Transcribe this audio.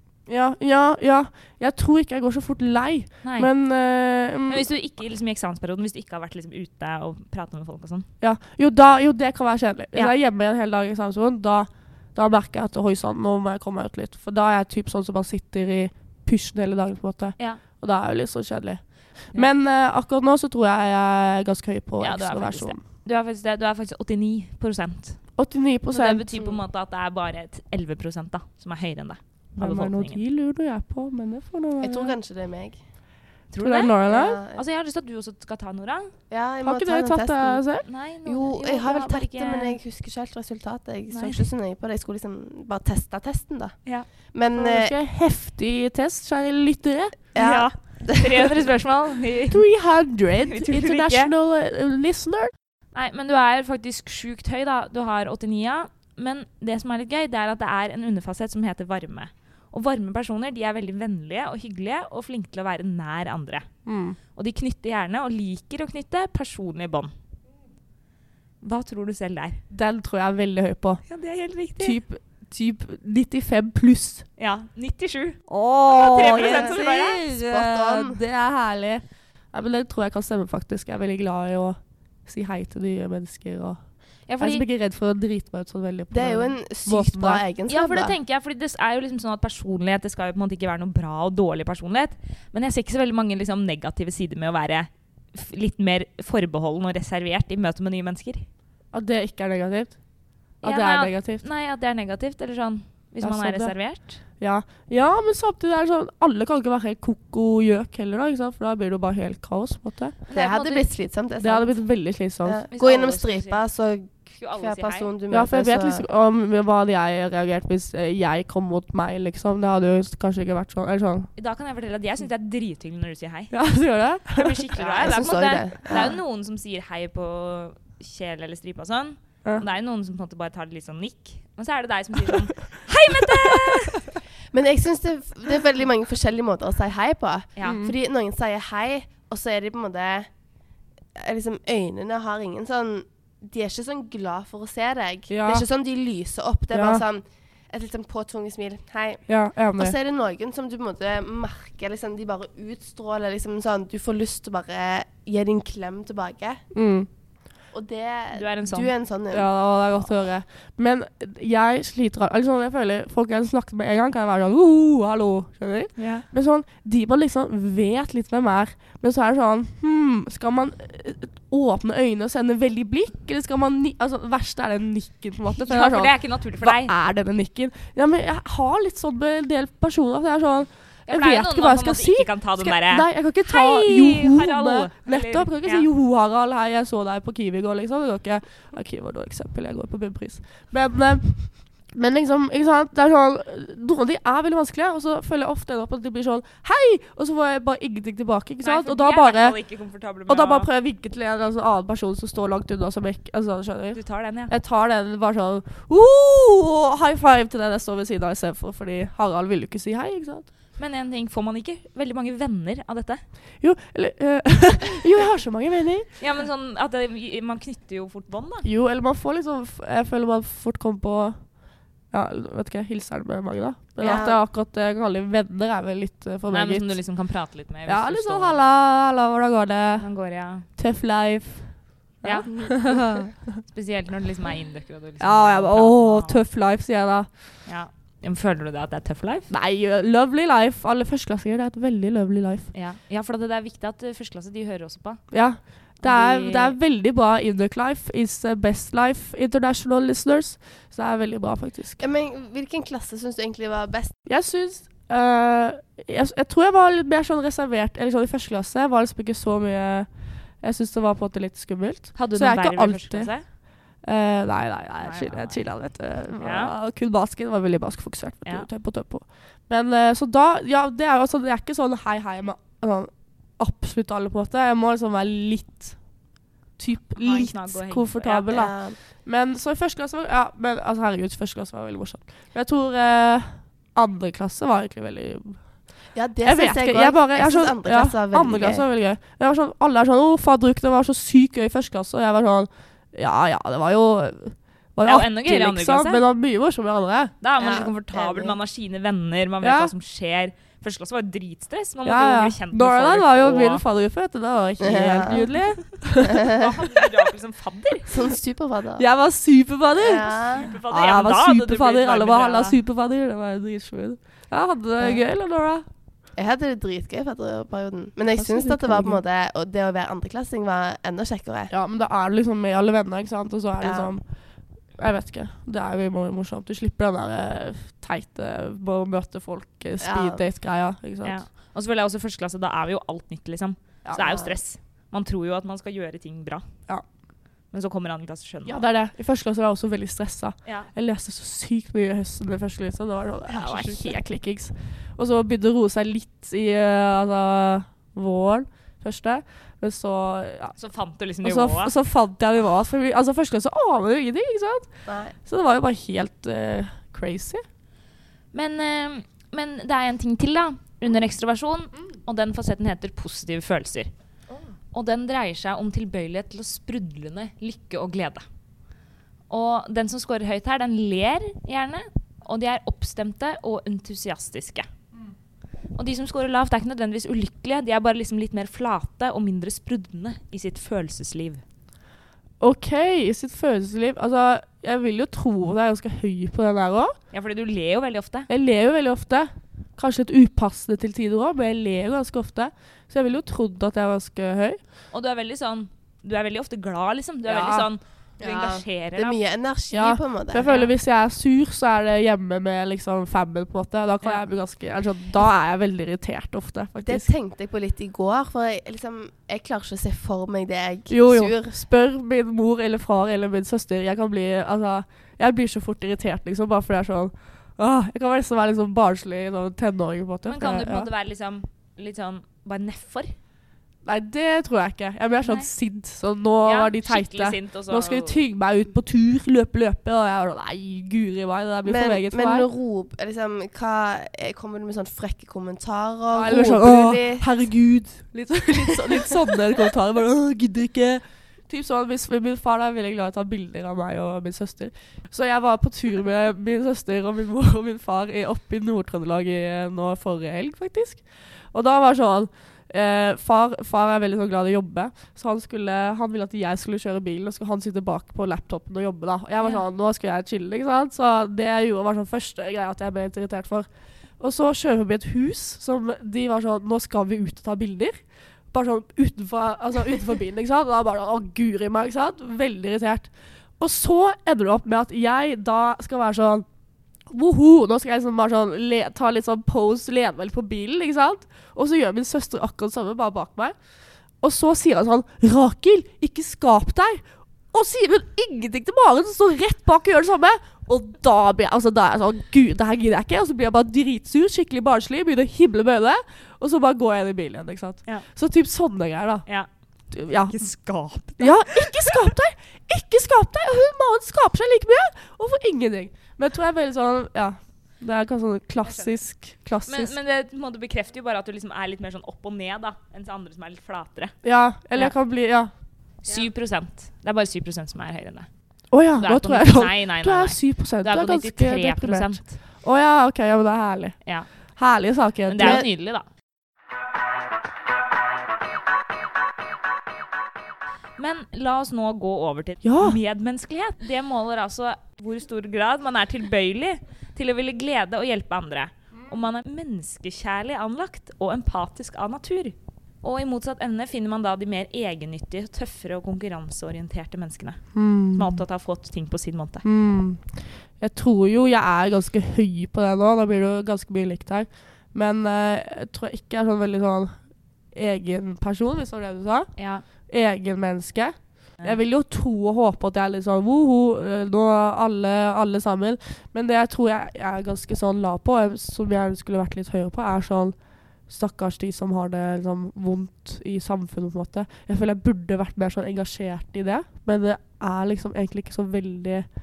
ja, ja, ja. Jeg tror ikke jeg går så fort lei, Nei. men, eh, mm, Men hvis du ikke liksom, i eksamensperioden, hvis du ikke har vært liksom, ute og pratet med folk og sånn ja. jo, da, jo, det kan være kjedelig. Hvis Ja. jeg er hjemme en hel dag i eksamensperioden, da, da merker jeg at oi sann, nå må jeg komme meg ut litt. For da er jeg typ sånn som bare sitter i pysjen hele dagen, på en måte. Ja. Og det er jo litt sånn kjedelig. Ja. Men eh, akkurat nå så tror jeg jeg er ganske høy på Ja, du er faktisk ekstroversjon. Du er faktisk, det. Du er faktisk 89 Så 89 det betyr på en måte at det er bare et 11 da, som er høyere enn deg. av Hvem er nå befolkningen. de lurer jeg på, men det får nå være Jeg tror kanskje det er meg. Tror Tror du det er det? Nora der? Ja, Altså, jeg har lyst til at du også skal ta, Nora. ja, jeg må Har ikke ta dere den tatt det altså? testen. selv? Nei, Nora- Jo, jeg har det var vel bare tatt det, ikke- men jeg husker ikke helt resultatet. Jeg så Nei. ikke så nøye på det. Jeg skulle liksom bare teste testen, da. Ja. Men Det er eh, ikke heftig test, kjære lyttere. ja. Ja. 300 spørsmål. 300 Vi tror det ikke. international eh, listener. Nei, men du er faktisk sjukt høy, da. Du har 89, ja. Men det som er litt gøy, det er at det er en underfasett som heter varme. Og varme personer de er veldig vennlige og hyggelige og flinke til å være nær andre. Og de knytter gjerne, og liker å knytte, personlige bånd. Hva tror du selv der? Den tror jeg er veldig høy på. Ja, det er helt riktig. Typ, typ 95 pluss. Ja, 97. Åh, Det var 3% jenter! som bare, spot on. Det er herlig. Ja, men det tror jeg kan stemme, faktisk. Jeg er veldig glad i å si hei til nye mennesker. Og jeg Ja, er fordi, liksom ikke redd for å drite meg ut sånn veldig. på Det er jo den. en sykt bra ja, egenskap, for det da. tenker jeg, fordi det er jo liksom sånn at personlighet det skal jo på en måte ikke være noe bra og dårlig personlighet. Men jeg ser ikke så veldig mange liksom, negative sider med å være f- litt mer forbeholden og reservert i møte med nye mennesker. At det ikke er negativt? At Ja, det er nei, negativt? Nei, at det er negativt, eller sånn. Hvis Ja, man er sånn, ja. reservert. Ja. ja, men samtidig er det sånn Alle kan ikke være helt koko gjøk heller, da, ikke sant? for da blir det jo bare helt kaos. på en måte. Men Det er på en hadde måte- blitt slitsomt. Det, Det hadde blitt veldig slitsomt. blitt Hvis Gå alle innom skulle si- stripa, så Skulle alle hver si hei? person du møter, Ja, for jeg vet så liksom om hva hadde jeg reagert hvis eh, jeg kom mot meg, liksom. Det hadde jo kanskje ikke vært sånn. Eller sånn. Da kan jeg fortelle at jeg syns det er drithyggelig når du sier hei. Ja, så gjør det. Jeg blir skikkelig Ja, glad. Det er på jeg en synes også måte- det. det er jo noen som sier hei på kjel eller stripe og sånn. Ja. Og det er jo noen som på en måte bare tar det litt sånn nikk. Men så er det deg som sier sånn Men jeg syns det, det er veldig mange forskjellige måter å si hei på. Ja. Mm. Fordi noen sier hei, og så er de på en måte eh, liksom Øynene har ingen sånn De er ikke sånn glad for å se deg. Ja. Det er ikke sånn de lyser opp. Det er Ja. bare sånn et litt sånn påtvunget smil. Hei. Ja, Og enig. så er det noen som du på en måte merker liksom, De bare utstråler liksom sånn Du får lyst til å bare gi dem en klem tilbake. Mm. Og det Du er en sånn. Du er en sånn, Ja, det er godt å høre. Men jeg sliter al- altså, jeg føler Folk jeg snakker med en gang, kan jeg være sånn «Woho, Hallo, skjønner du? Men sånn, de man liksom vet litt hvem er. Men så er det sånn hmm, Skal man eh, åpne øynene og sende veldig blikk? Eller skal man ni altså, Det verste er den nikken, på en måte. For jeg Ja, er for sånn, det er ikke naturlig for deg. Hva er denne nikken? Ja, men jeg har litt sånn med en del personer at jeg er sånn Ja, Jeg for det er jo vet noen ikke hva jeg man på en skal måte si. ikke kan ta den Skal, derre- nei, jeg kan ikke ta Hei, joho Harald, med- Nettopp. Jeg kan ikke eller- si joho, Harald. Hei, jeg så deg på Kiwi i går, liksom. Det går ikke. Ja, Kiwi var et dårlig eksempel. Jeg går på bunnpris. Men, eh, men liksom, ikke sant. Det er sånn Noen av de er veldig vanskelige, og så føler jeg ofte opp at de blir sånn Hei! Og så får jeg bare ingenting tilbake, ikke sant. Nei, for og da de er i hvert bare fall ikke komfortable med og da bare å- prøver jeg å vinke til en altså, annen person som står langt unna. Som jeg, ikke- altså, skjønner Du tar den, ja. jeg tar den bare sånn «Woo!» High five til den jeg står ved siden av istedenfor, fordi Harald ville jo ikke si hei, ikke sant? Men en ting får man ikke. Veldig mange venner av dette. Jo, eller eh, Jo, jeg har så mange venner. Ja, men sånn at det, Man knytter jo fort bånd, da. Jo, eller man får liksom f- Jeg føler man fort kommer på Ja, vet ikke, hilser med mange, da. Men Ja. at jeg akkurat eh, kan kalle dem venner, er vel litt eh, for Nei, meg, men Som du gitt. liksom kan prate litt med. hvis Ja, du litt sånn står- halla, halla, hvordan går det? Hvordan går det, ja. Tough life. ja. ja, Spesielt når det liksom er indøkker. og du Liksom jeg bare Å, tough life, sier jeg da. Ja. Ja, men Føler du det at det er tough life? Nei, eh, lovely life. Alle førsteklassinger, det er et veldig lovely life. Ja, ja for det er viktig at eh, førsteklasse de hører også på. Ja. Det er, Vi- det er veldig bra. Induc Life is the best life international listeners. Så det er veldig bra, faktisk. Ja, men hvilken klasse syns du egentlig var best? Jeg syns øh, jeg, jeg tror jeg var litt mer sånn reservert eller sånn i første klasse. Jeg var liksom ikke så mye Jeg syns det var på en måte litt skummelt. Hadde du Så jeg er noe ikke verre ved første alltid- klasse? Eh, nei, nei, nei, Nei, chill- nei, jeg chilla, vet du. Ja. Kun basken var veldig baskfokusert. vet du. Ja. Tempo, tempo. Men eh, så da Ja, det er jo sånn, det er ikke sånn hei, hei med sånn, absolutt alle, på en måte. Jeg må liksom være litt Typ Ha en litt knagg å henge på. komfortabel, da. Ja. Men så i første klasse var, Ja, men altså herregud, første klasse var veldig morsomt. Men jeg tror eh, andre klasse var egentlig veldig Ja, det Jeg syns vet jeg ikke. òg. Jeg, bare, jeg, er syns sånn- andre klasse ja, var veldig andre klasse gøy. var veldig gøy. Jeg var sånn, alle er sånn 'Å, fadderuk, det var så sykt gøy i første klasse.' Og jeg var sånn Ja ja, det var jo var Det er artig, jo liksom. enda gøyere i andre klasse. Men det var mye morsommere i andre. Da er man Ja, så komfortabel, enig. man har sine venner, man vet Ja. hva som skjer. Første klasse var jo dritstress. Man måtte Ja, jo ja. bli kjent med Norland folk, var jo og- min faddergruppe, vet du. Det var helt Ja. nydelig. Da hadde du Rakel som fadder. Sånn superfadder. Jeg var superfadder. Ja. Ja. jeg Superfadder. men var da hadde du blitt superfadder. Alle var varmere, halla da. superfadder. Det var jo dritsjukt. Jeg hadde det Ja. gøy, eller, Nora? Jeg hadde det dritgøy i fadderperioden. Men jeg Jeg syns synes at det var på en det måte Og det å være andreklassing var enda kjekkere. Ja, men da er du liksom med alle venner, ikke sant? Og så er det Ja. liksom Jeg vet ikke. Det er jo mor- morsomt. Du slipper den der eh, teite bare å møte folk, eh, speed Ja. date-greia, ikke sant. Ja. Og så føler jeg også første klasse, da er jo alt nytt, liksom. Så det er jo stress. Man tror jo at man skal gjøre ting bra. Ja. Men så kommer andre klasse og skjønner Ja, det er det. I første klasse var jeg også veldig stressa. Ja. Jeg leste så sykt mye i høsten i første klasse. Det var, det Ja, var så sjukt. helt klikkings. Og så begynte det å roe seg litt i eh, altså, våren første. Men så ja. Så fant du liksom Og så, nivået. så fant jeg nivået. For vi, altså, første klasse aner jo ingenting, ikke sant? Nei. Så det var jo bare helt eh, crazy. Men, eh, men det er en ting til, da. Under ekstroversjon. Og den fasetten heter positive følelser. Og den dreier seg om tilbøyelighet til å sprudlende lykke og glede. Og den som scorer høyt her, den ler gjerne. Og de er oppstemte og entusiastiske. Og de som scorer lavt, er ikke nødvendigvis ulykkelige. De er bare liksom litt mer flate og mindre sprudlende i sitt følelsesliv. OK, i sitt følelsesliv Altså, jeg vil jo tro at jeg er ganske høy på den der òg. Ja, fordi du ler jo veldig ofte. Jeg ler jo veldig ofte. Kanskje litt upassende til tider òg, men jeg ler jo ganske ofte. Så jeg ville jo trodd at jeg var ganske høy. Og du er veldig sånn Du er veldig ofte glad, liksom. Du er Ja. veldig sånn Du Ja. engasjerer Det er deg. mye energi, Ja, på en måte. For jeg føler Hvis jeg er sur, så er det hjemme med liksom fammen. på en måte. Da, kan Ja. jeg bli ganske, altså, da er jeg veldig irritert ofte, Det faktisk. tenkte jeg på litt i går, for jeg, liksom, jeg klarer ikke å se for meg deg Jo, jo. sur. Spør min mor eller far eller min søster. Jeg kan bli, altså, jeg blir så fort irritert, liksom, bare fordi jeg er sånn åh, Jeg kan nesten være liksom barnslig sånn tenåring. på en måte. Men kan for du jeg- på en måte være liksom litt sånn bare nedfor? ja. Nei, det tror jeg ikke. Jeg blir Nei. sånn sint. Sånn, nå var de skikkelig teite. sint, og så Nå skal de tygge meg ut på tur, løpe, løpe. Og jeg er sånn Nei, guri meg, det der blir for Men, meget for men meg. rop liksom, hva, eh, Kommer du med sånne frekke kommentarer? Eller sånn Roper Å, du litt? herregud. Litt, så- litt, så- litt sånne kommentarer. Bare Å, gidder ikke. Typ sånn, hvis, Min far da er veldig glad i å ta bilder av meg og min søster. Så jeg var på tur med min søster og min mor og min far i, oppe i Nord-Trøndelag i, nå forrige helg, faktisk. Og da var sånn eh, far, far er veldig sånn glad i å jobbe, så han, skulle, han ville at jeg skulle kjøre bilen, og så skulle han sitte bak på laptopen og jobbe. da. Og jeg var Ja. sånn, nå skulle jeg chille, ikke sant? Så det jeg gjorde, var sånn første greia at jeg ble litt irritert for. Og så kjører vi forbi et hus som de var sånn Nå skal vi ut og ta bilder. Bare sånn utenfor, altså, utenfor bilen, ikke sant. Og da bare sånn, Å, guri meg, ikke sant. Veldig irritert. Og så ender det opp med at jeg da skal være sånn Woho! Nå skal jeg liksom bare sånn le, ta litt sånn pose, lene meg litt på bilen, ikke sant. Og så gjør min søster akkurat det samme, bare bak meg. Og så sier han sånn Rakel, ikke skap deg! Og sier hun ingenting til Maren, som står rett bak og gjør det samme. Og da blir jeg altså, da er jeg sånn Gud, det her gidder jeg ikke. Og så blir jeg bare dritsur, skikkelig barnslig, begynner å himle med øynene. Og så bare går jeg inn i bilen igjen. ikke sant? Ja. Så typ sånne greier, da. Ja. Ja. Ikke skap. ja, ikke skap deg! Ikke skap deg! Og hun Maren skaper seg like mye, og for ingenting. Men jeg tror jeg er veldig sånn Ja. Det er kanskje sånn klassisk Men, Klassisk. men det på en måte, bekrefter jo bare at du liksom er litt mer sånn opp og ned da, enn så andre som er litt flatere. ja. Eller jeg kan bli Ja. 7 Det er bare 7 som er høyere enn deg. Å ja, Du er nå på tror jeg nitt- sånn. Nei, nei, Du nei. er nei. 7 Du Du er på ganske 93 deprimert. Å ja, OK. Ja, men det er herlig. Ja. Herlige saker. Men det er jo nydelig, da. Men la oss nå gå over til Ja. medmenneskelighet. Det måler altså hvor stor grad man er tilbøyelig til å ville glede og hjelpe andre. Om man er menneskekjærlig anlagt og empatisk av natur. Og i motsatt evne finner man da de mer egennyttige, tøffere og konkurranseorienterte menneskene. Som er opptatt av å få ting på sin måte. Mm. Jeg tror jo jeg er ganske høy på det nå. Da blir det jo ganske mye likt her. Men eh, jeg tror jeg ikke er sånn veldig sånn egen person, hvis det var det du sa. Ja. Egen menneske. Jeg vil jo tro og håpe at jeg er litt sånn woho, eh, nå er alle, alle sammen. Men det jeg tror jeg er ganske sånn lav på, eh, som jeg skulle vært litt høyere på, er sånn Stakkars de som har det liksom, vondt i samfunnet, på en måte. Jeg føler jeg burde vært mer sånn engasjert i det, men det er liksom egentlig ikke så veldig